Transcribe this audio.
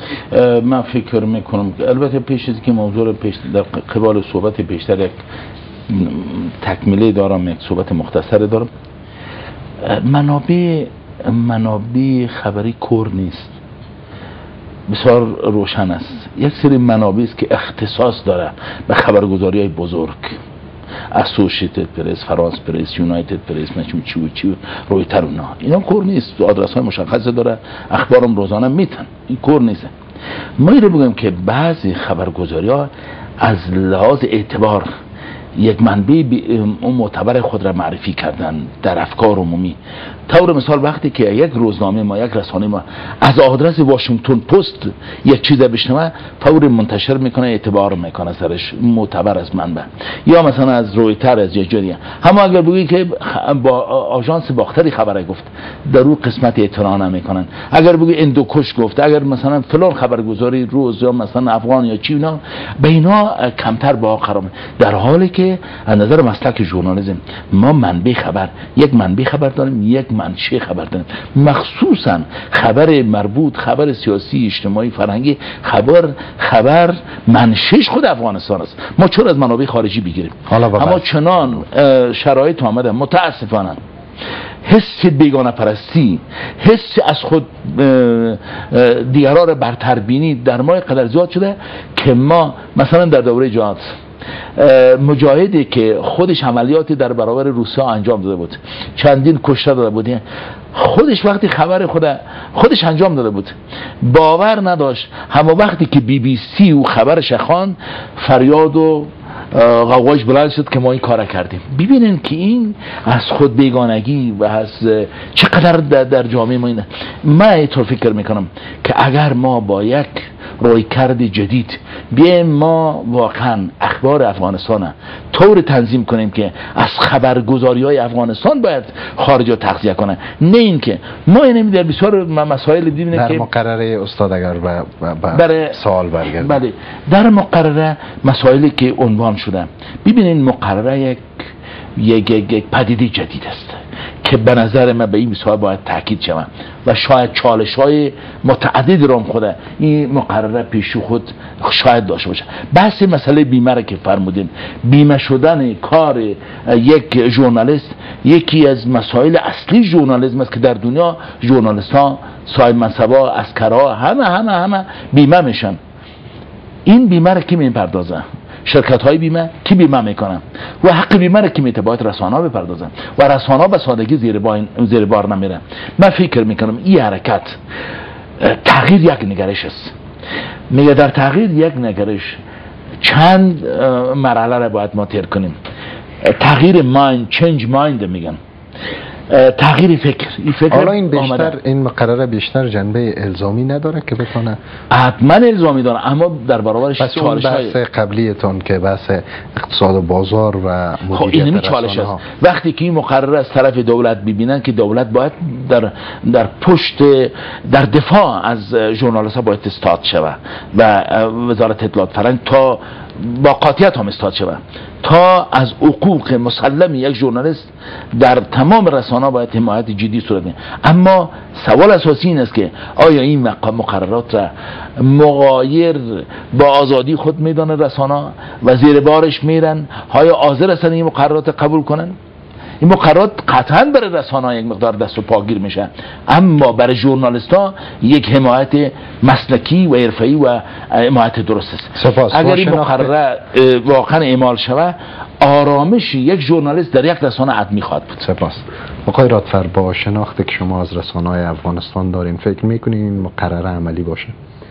من فکر می‌کنم البته پیش که موضوع پیش در قبال صحبت پیشتر یک تکمیله دارم یک صحبت مختصر دارم. منابع منابع خبری کور نیست. بسیار روشن است. یک سری منابع است که اختصاص داره به خبرگزاری های بزرگ. اسوشیتد پرس فرانس پرس یونایتد پرس نشون چی و چی رویتر اونا. اینا کور نیست. آدرس های مشخص داره. اخبارم روزانه میتن. این کور نیست. ما رو بگم که بعضی خبرگزاری ها از لحاظ اعتبار یک منبع معتبر خود را معرفی کردن در افکار عمومی. طور مثال وقتی که یک روزنامه ما یک رسانه ما از آدرس واشنگتن پست یک چیز بشنوه فور منتشر می‌کنه اعتبار می‌کنه سرش. معتبر از منبع. یا مثلا از رویتر از یک جوری هم اگر بگی که با آژانس باختری خبره گفت در رو قسمت اعتراض نمی‌کنن. اگر بگی اندوکش گفت اگر مثلا فلان خبرگزاری روز یا مثلا افغان یا چی اینا به اینا کمتر با قرار در حالی که از نظر مسلک ژورنالیسم ما منبع خبر یک منبع خبر داریم یک منشه خبر داریم. مخصوصا خبر مربوط خبر سیاسی اجتماعی فرهنگی خبر خبر منشش خود افغانستان است. ما چرا از منابع خارجی بگیریم اما چنان شرایط آمده متاسفانه. حس بیگانه پرستی حس از خود دیگران را برتر بینی در ما قدر زیاد شده که ما مثلا در دوره جهاد مجاهدی که خودش عملیاتی در برابر روسا انجام داده بود. چندین کشته داده بود. خودش وقتی خبر خود خودش انجام داده بود. باور نداشت. همه وقتی که بی بی سی و خبرش خان فریاد و غواش بلند شد که ما این کار کردیم. ببینین که این از خود بیگانگی و از چقدر در جامعه ما اینه. من اینطور فکر می‌کنم که اگر ما با یک روی کرد جدید بیایم ما واقعا اخبار افغانستان طور تنظیم کنیم که از خبرگزاری های افغانستان باید خارج ها تغذیه کنه. نه اینکه ما این در بسیار مسائل دیدیم در مقرره استاد اگر برای سوال برگرد بله. در مقرره مسائلی که عنوان شده ببینین مقرره یک یک, یک پدیده جدید است که به نظر من به این مثال باید تاکید شود. و شاید چالش های متعدد رو خوده این مقرره پیش خود شاید داشته باشه. بحث مسئله بیمه را که فرمودین. بیمه شدن کار یک ژورنالیست یکی از مسائل اصلی ژورنالیسم است که در دنیا ژورنالیست ها صاحب منصبا اسکرها همه همه همه بیمه میشن. این بیمه را کی می‌پردازه؟ شرکت های بیمه کی بیمه می‌کنن؟ و حق بیمه را کی میته باید رسانه بپردازن. و رسانه به سادگی زیر, زیر بار نمیره. من فکر می‌کنم این حرکت تغییر یک نگرش است. میگه در تغییر یک نگرش چند مرحله را باید ما تیر کنیم. تغییر مایند چنج مایند میگن. تغییر فکر. این فکر حالا این بیشتر این مقرره بیشتر جنبه الزامی نداره که بتونه؟ حتما الزامی داره اما در برابرش پس اون بحث قبلیتون که بحث اقتصاد و بازار و خب این چالش است. وقتی که این مقرره از طرف دولت ببینن که دولت باید در در پشت در دفاع از ژورنالیست ها باید استاد شود و وزارت اطلاعات فرهنگ تا با قاطیت هم استاد شود تا از حقوق مسلم یک ژورنالیست در تمام رسانه باید حمایت جدی صورت اما سوال اساسی این است که آیا این مقررات را مغایر با آزادی خود میدانه رسانه و زیر بارش میرن؟ آیا حاضر هستن این مقررات قبول کنن؟ این مقررات قطعا برای رسانه یک مقدار دست و پاگیر میشه. اما برای ژورنالیست ها یک حمایت مسلکی و حرفه‌ای و حمایت درست است. سپاس. اگر این مقرره واقعا اعمال شود آرامش یک ژورنالیست در یک رسانه عدمی خواهد بود سپاس. آقای رادفر با شناختی که شما از رسانه های افغانستان دارین فکر می‌کنین این مقرره عملی باشه؟